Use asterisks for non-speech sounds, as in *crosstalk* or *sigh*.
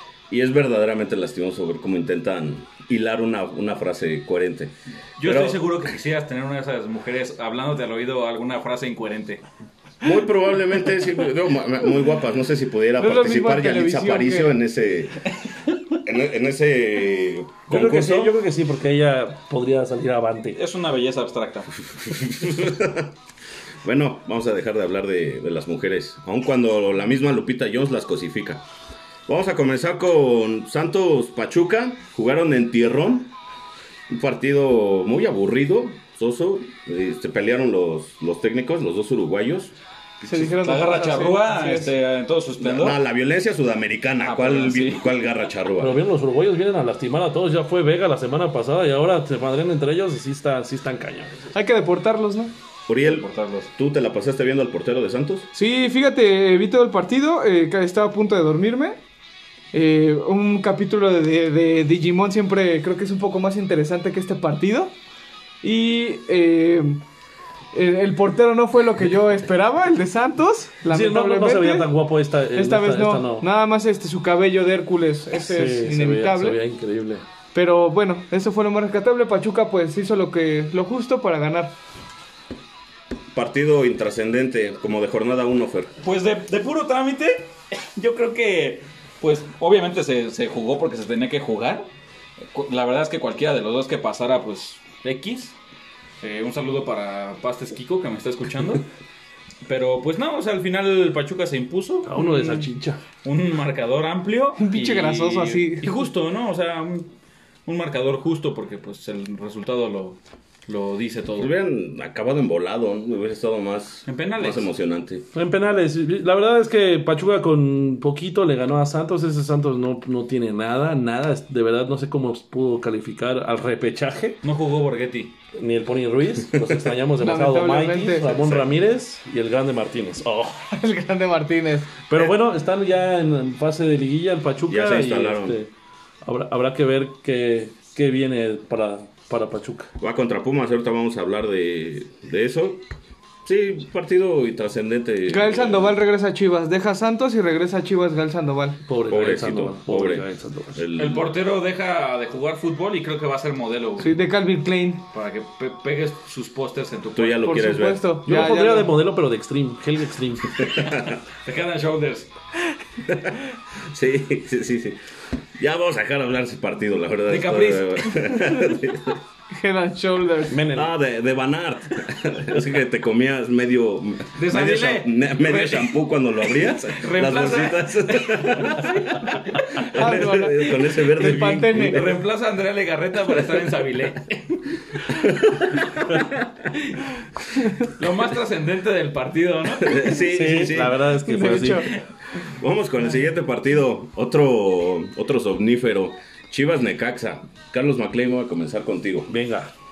Y es verdaderamente lastimoso ver cómo intentan hilar una, una frase coherente. Yo Pero, estoy seguro que quisieras tener una de esas mujeres hablándote al oído alguna frase incoherente. Muy probablemente, sí, no, muy guapas. No sé si pudiera no participar Yalitza Aparicio que... en ese. En, e, en ese yo creo, que sí, yo creo que sí, porque ella podría salir avante. Es una belleza abstracta. Bueno, vamos a dejar de hablar de, de, las mujeres, aun cuando la misma Lupita Jones las cosifica. Vamos a comenzar con Santos Pachuca. Jugaron en Tierrón. Un partido muy aburrido, soso. Eh, se pelearon los, los, técnicos, los dos uruguayos. Se dijeron la garra charrúa es. este, en todo su esplendor. No, Ah, la violencia sudamericana. Ah, ¿Cuál, sí. ¿Cuál garra charrúa? Pero bien, los uruguayos vienen a lastimar a todos. Ya fue Vega la semana pasada y ahora se madren entre ellos y sí, está, sí están cañones. Hay que deportarlos, ¿no? Uriel, ¿tú te la pasaste viendo al portero de Santos? Sí, fíjate, vi todo el partido, eh, estaba a punto de dormirme. Eh, un capítulo de, de, de, Digimon siempre creo que es un poco más interesante que este partido. Y eh, el, el, portero no fue lo que yo esperaba, el de Santos. Lamentablemente. Sí, no, no, se veía tan guapo esta, esta, esta vez. No. Esta no. Nada más este, su cabello de Hércules, ese sí, es inevitable. Se veía, se veía increíble. Pero bueno, eso fue lo más rescatable. Pachuca pues hizo lo, que, lo justo para ganar partido intrascendente, como de jornada 1, Fer? Pues de, de, puro trámite, yo creo que, pues obviamente se, se, jugó porque se tenía que jugar. La verdad es que cualquiera de los dos que pasara, pues X. Eh, un saludo para Pastes Kiko que me *laughs* está escuchando. Pero pues no, o sea, al final el Pachuca se impuso. A uno de salchicha. Un marcador amplio. *laughs* Un pinche grasoso así. Y justo, ¿no? O sea, un, un marcador justo porque pues el resultado lo, Lo dice todo. Hubieran acabado en volado, ¿no? hubiera estado más, En penales. más emocionante. En penales, la verdad es que Pachuca con poquito le ganó a Santos. Ese Santos no, no tiene nada, nada. De verdad no sé cómo pudo calificar al repechaje. No jugó Borghetti. Ni el Pony Ruiz. Los extrañamos demasiado. *laughs* Mikey, Lamentablemente. Ramón Ramírez y el grande Martínez. Oh. *laughs* El grande Martínez. Pero bueno, están ya en fase de liguilla el Eh, Pachuca. Ya se y, este, instalaron. habrá, habrá que ver qué, qué viene para, para Pachuca. Va contra Pumas, ahorita vamos a hablar de, de eso. Sí, partido intrascendente. Gael Sandoval regresa a Chivas. Deja a Santos y regresa a Chivas Gael Sandoval. Pobre Gael Pobrecito, Sandoval, pobre. Gael Sandoval. El, El portero deja de jugar fútbol y creo que va a ser modelo, güey. Sí, de Calvin Klein. *laughs* Para que pe- pegues sus pósters en tu tú ya lo por quieres supuesto. Yo Ya, lo ya pondría lo- de modelo, pero de extreme. Helga extreme. *laughs* Te *laughs* quedan shoulders. ver. Sí, *laughs* sí, sí, sí. Ya vamos a dejar hablar ese partido, la verdad. De está- *laughs* Head and Shoulders. *laughs* Menem. Ah, de, de Banart. *laughs* Es que te comías medio. medio, Desabile. sha- ne- medio Re- shampoo cuando lo abrías. las Reemplaza. bolsitas. *laughs* Ah, no, no. Con *laughs* ese verde. El Pantene. bien culero. Reemplaza a Andrea Legarreta para estar en *laughs* Sabilé. lo más trascendente del partido, ¿no? *laughs* Sí, sí, sí. La verdad es que fue De así. hecho, Vamos con el siguiente partido. Otro, otro somnífero. Chivas Necaxa. Carlos MacLean, voy a comenzar contigo. Venga.